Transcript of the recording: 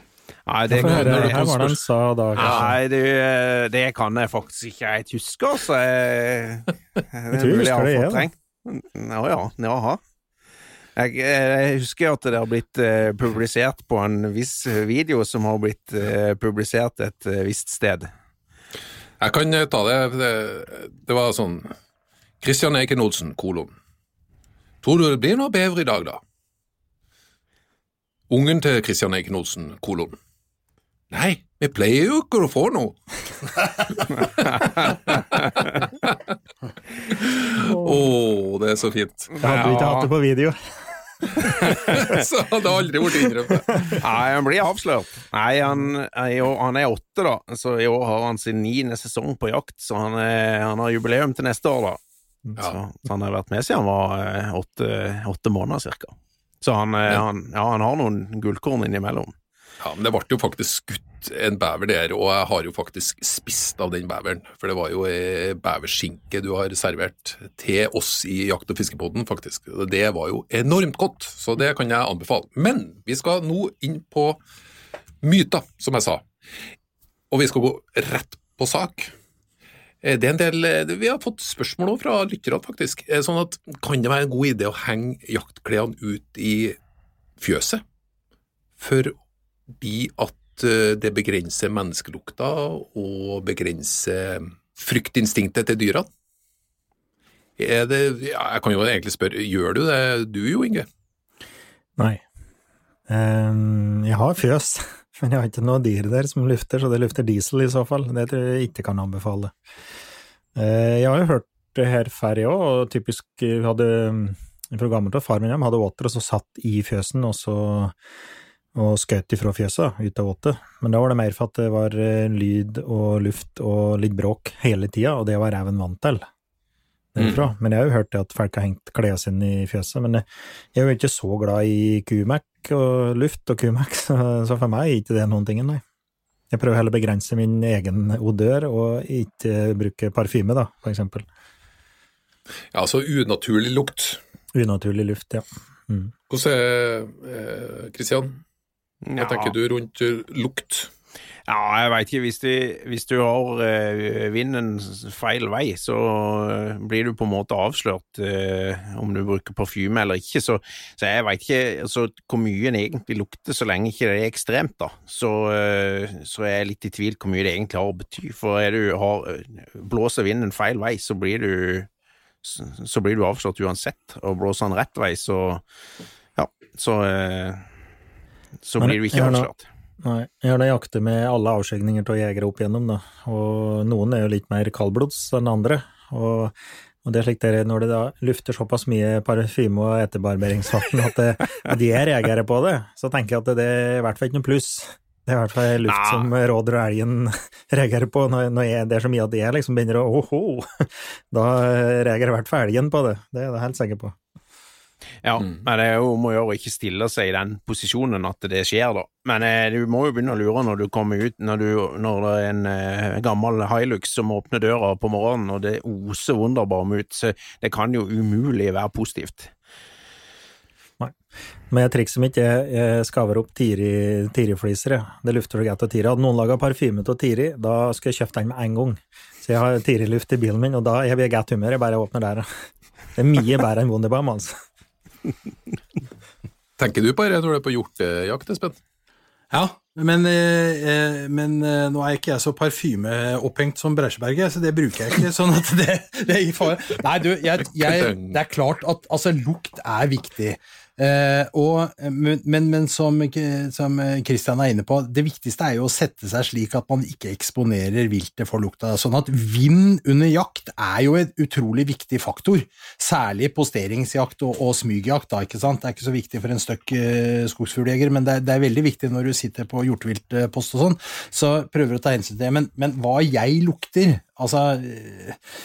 Nei, det, kan, høre, det, her var det han sa da. nei, du, det kan jeg faktisk ikke helt huske, altså. Jeg, det er tror jeg husker det, jeg. Ja, ja, jaha. Jeg, jeg husker at det har blitt uh, publisert på en viss video som har blitt uh, publisert et uh, visst sted. Jeg kan eh, ta det. Det, det var sånn Christian Eiken Olsen, kolon. Tror du det blir noe bever i dag, da? Ungen til Christian Eiken Olsen, kolon. Nei, vi pleier jo ikke å få noe. Å, det er så fint. Jeg hadde ikke hatt det på video. Så det hadde aldri blitt innrømt. Nei, han blir avslørt. Nei, han, år- han er åtte, da, så i år har han sin niende sesong på jakt, så han, er, han har jubileum til neste år, da. Ja. Så, så han har vært med siden han var eh, åtte, åtte måneder, cirka. Så han, eh, han, ja, han har noen gullkorn innimellom. Ja, men det ble jo faktisk skutt en bever der, og jeg har jo faktisk spist av den beveren. For det var jo ei beverskinke du har servert til oss i Jakt- og fiskepodden, faktisk. Det var jo enormt godt, så det kan jeg anbefale. Men vi skal nå inn på myter, som jeg sa. Og vi skal gå rett på sak. Eh, Det er en del, eh, Vi har fått spørsmål også fra lytterne, faktisk. Eh, Sånn at, Kan det være en god idé å henge jaktklærne ut i fjøset? Fordi at det begrenser menneskelukta og begrenser fryktinstinktet til dyra. Er det, jeg kan jo egentlig spørre, gjør du det du jo, Inge? Nei. Um, jeg har fjøs, men jeg har ikke noe dyr der som lufter, så det lufter diesel i så fall. Det tror jeg ikke kan anbefale. Eh, jeg har jo hørt det her før, jeg òg, og typisk eh, hadde fra gammelt av far min hadde åter og så satt i fjøsen, og så og skjøt ifra fjøset, ut av åtet. Men da var det mer for at det var eh, lyd og luft og litt bråk hele tida, og det var reven vant til derifra. Men jeg har jo hørt at folk har hengt klærne sine i fjøset, men jeg er jo ikke så glad i og luft og Q-Max, så for meg er ikke det noen ting, nei. Jeg prøver heller å begrense min egen odør, og ikke bruke parfyme, da, for eksempel. Ja, altså unaturlig lukt. Unaturlig luft, ja. Mm. Hvordan er Kristian? Hva tenker du rundt eh, lukt? Ja, jeg veit ikke. Hvis du, hvis du har uh, vinden feil vei, så uh, blir du på en måte avslørt uh, om du bruker parfyme eller ikke. Så, så jeg veit ikke altså, hvor mye en egentlig lukter, så lenge ikke det er ekstremt. da. Så, så er jeg litt i tvil hvor mye det egentlig har å bety. For er du har, blåser vinden feil vei, så blir du så, blir du avslørt uansett. Og blåser den rett vei, så ja, så, så blir du ikke avslørt. Nei, jeg har jaktet med alle avskygninger av jegere opp igjennom, da, og noen er jo litt mer kaldblods enn andre, og, og det er slik det er når det da lufter såpass mye parfyme og etterbarberingsvann at, det- at de er jegere på det, så tenker jeg at det er i hvert fall ikke noe pluss. Det er i hvert fall luft Nei. som råder og elgen reagerer på, når, når jeg, det er så mye at jeg liksom begynner å åhå, da reagerer i hvert fall elgen på det, det er jeg helt sikker på. Ja, Mm. men det er jo om å gjøre jo ikke stille seg i den posisjonen at det skjer, da. Men eh, du må jo begynne å lure når du kommer ut, når, du, når det er en eh, gammel Hilux som åpner døra på morgenen, og det oser Wunderbaum ut, så det kan jo umulig være positivt. Nei. Men trikset mitt er jeg skaver opp Tiri- Tiri-fliser. det lufter du greit av Tiri. Hadde noen laga parfyme av Tiri, da skulle jeg kjøpt den med en gang. Så jeg har Tiri-luft i bilen min, og da er jeg i godt humør. Jeg bare åpner der. Det er mye bedre enn Wunderbaum, altså. Tenker du på det når du er på hjortejakt, Espen? Ja, men, eh, eh, men eh, nå er ikke jeg så parfymeopphengt som Breisjeberget, så det bruker jeg ikke. sånn at det, det i fare. Nei, du, jeg, jeg, det er klart at altså, lukt er viktig. Eh, og, men, men, men som, som Christian er inne på, det viktigste er jo å sette seg slik at man ikke eksponerer viltet for lukta. Sånn at vind under jakt er jo en utrolig viktig faktor, særlig posteringsjakt og, og smygjakt. Da, ikke sant? Det er ikke så viktig for en støkk eh, skogsfugljeger, men det er, det er veldig viktig når du sitter på hjorteviltpost og sånn, så prøver å ta hensyn til det. Men, men hva jeg lukter, altså eh,